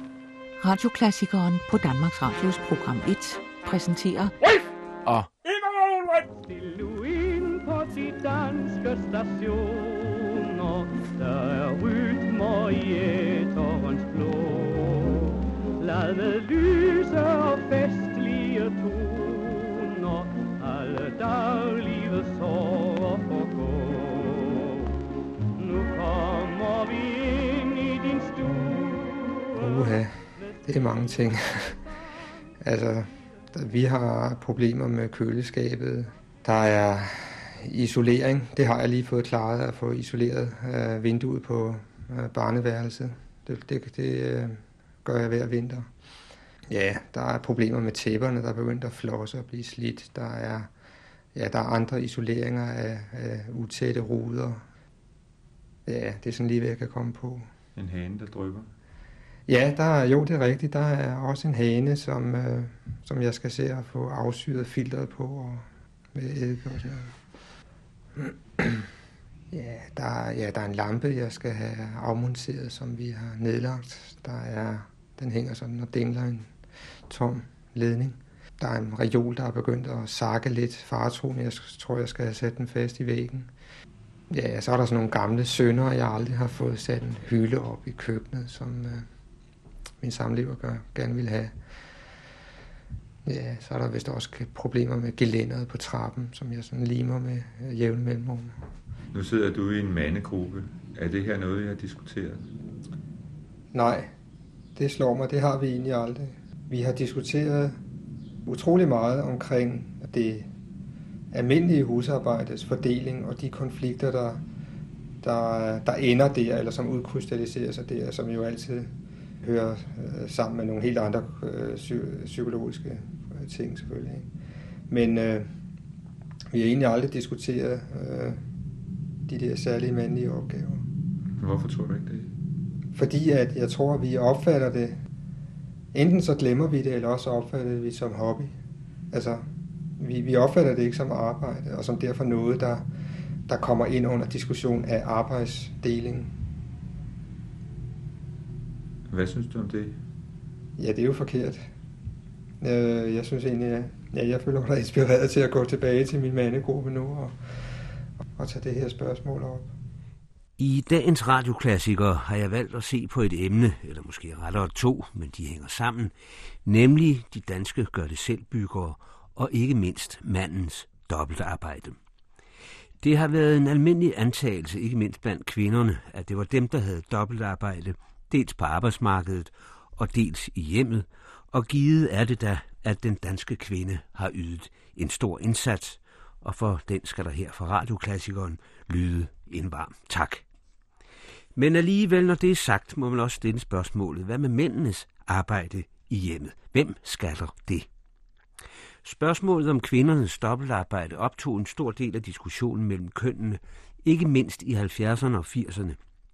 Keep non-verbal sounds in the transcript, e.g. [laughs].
Radioklassikeren på Danmarks Radios program 1 præsenterer Og nu ind på de danske stationer, der er rytmer i æterens blå. Lad med lyse og festlige toner, alle daglige Uha, det er mange ting. [laughs] altså, der- vi har problemer med køleskabet. Der er isolering. Det har jeg lige fået klaret at få isoleret øh, vinduet på øh, barneværelset. Det, det, det øh, gør jeg hver vinter. Ja, der er problemer med tæpperne, der er begyndt at flosse og blive slidt. Der er, ja, der er andre isoleringer af, af utætte ruder. Ja, det er sådan lige, hvad jeg kan komme på. En hane, der drypper. Ja, der er, jo, det er rigtigt. Der er også en hane, som, øh, som jeg skal se at få afsyret filteret på og med eddike og sådan noget. [clears throat] Ja der, er, ja, der er en lampe, jeg skal have afmonteret, som vi har nedlagt. Der er, den hænger sådan og dingler en tom ledning. Der er en reol, der er begyndt at sakke lidt faretroen. Jeg tror, jeg skal have sat den fast i væggen. Ja, så er der sådan nogle gamle sønder, jeg aldrig har fået sat en hylde op i køkkenet, som øh, min samlever gør, gerne vil have. Ja, så er der vist også problemer med gelænderet på trappen, som jeg sådan limer med øh, jævne mellemrum. Nu sidder du i en mandegruppe. Er det her noget, jeg har diskuteret? Nej, det slår mig, det har vi egentlig aldrig. Vi har diskuteret utrolig meget omkring det almindelige husarbejdes fordeling og de konflikter, der, der, der ender der, eller som udkrystalliserer sig der, som jo altid hører øh, sammen med nogle helt andre øh, psy- psykologiske øh, ting selvfølgelig. Ikke? Men øh, vi har egentlig aldrig diskuteret øh, de der særlige mandlige opgaver. Hvorfor tror du ikke det? Fordi at jeg tror, at vi opfatter det, enten så glemmer vi det, eller også opfatter det vi som hobby. Altså, vi, vi opfatter det ikke som arbejde, og som derfor noget, der, der kommer ind under diskussion af arbejdsdeling. Hvad synes du om det? Ja, det er jo forkert. Øh, jeg synes egentlig, at ja, jeg føler mig inspireret til at gå tilbage til min mandegruppe nu og, og tage det her spørgsmål op. I dagens radioklassiker har jeg valgt at se på et emne, eller måske rettere to, men de hænger sammen, nemlig de danske gør det selv byggere og ikke mindst mandens dobbeltarbejde. Det har været en almindelig antagelse, ikke mindst blandt kvinderne, at det var dem, der havde dobbeltarbejde, dels på arbejdsmarkedet og dels i hjemmet, og givet er det da, at den danske kvinde har ydet en stor indsats, og for den skal der her fra radioklassikeren lyde en varm tak. Men alligevel, når det er sagt, må man også stille spørgsmålet, hvad med mændenes arbejde i hjemmet? Hvem skatter det? Spørgsmålet om kvindernes dobbeltarbejde optog en stor del af diskussionen mellem kønnene, ikke mindst i 70'erne og 80'erne.